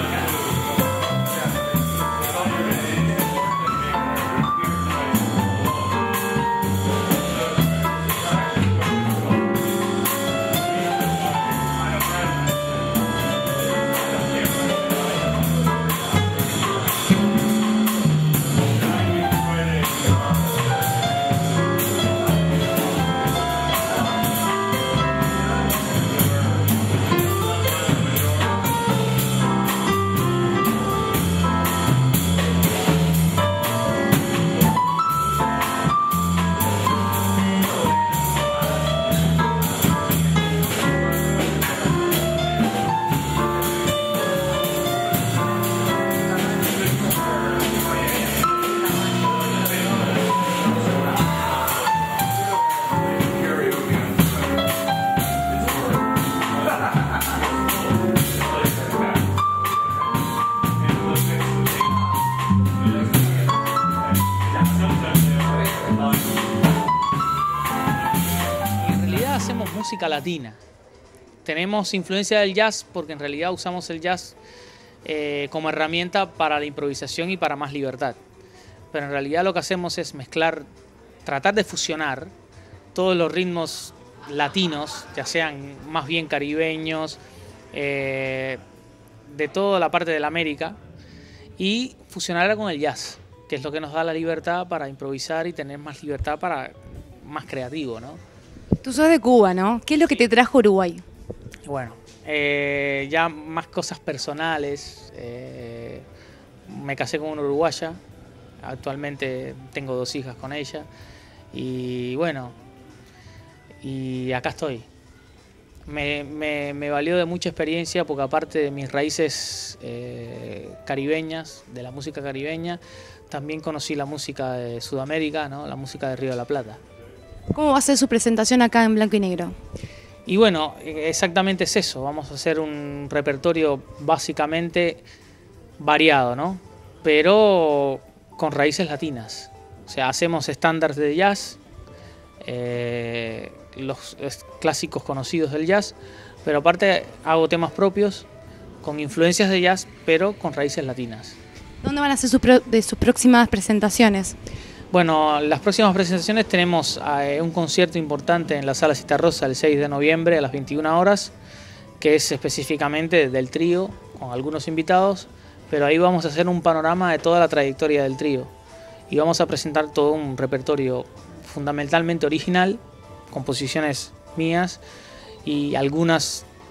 Latina. Tenemos influencia del jazz porque en realidad usamos el jazz eh, como herramienta para la improvisación y para más libertad. Pero en realidad lo que hacemos es mezclar, tratar de fusionar todos los ritmos latinos, ya sean más bien caribeños, eh, de toda la parte de la América, y fusionarla con el jazz, que es lo que nos da la libertad para improvisar y tener más libertad para más creativo, ¿no? Tú sos de Cuba, ¿no? ¿Qué es lo que te trajo Uruguay? Bueno, eh, ya más cosas personales. eh, me casé con una uruguaya. Actualmente tengo dos hijas con ella. Y bueno, y acá estoy. Me valió de mucha experiencia porque aparte de mis raíces eh, caribeñas, de la música caribeña, también conocí la música de Sudamérica, ¿no? la música de Río de la Plata. ¿Cómo va a ser su presentación acá en blanco y negro? Y bueno, exactamente es eso. Vamos a hacer un repertorio básicamente variado, ¿no? Pero con raíces latinas. O sea, hacemos estándares de jazz, eh, los clásicos conocidos del jazz, pero aparte hago temas propios con influencias de jazz, pero con raíces latinas. ¿Dónde van a ser sus pro- de sus próximas presentaciones? Bueno, las próximas presentaciones tenemos eh, un concierto importante en la Sala Citarrosa el 6 de noviembre a las 21 horas, que es específicamente del trío con algunos invitados, pero ahí vamos a hacer un panorama de toda la trayectoria del trío y vamos a presentar todo un repertorio fundamentalmente original, composiciones mías y algunas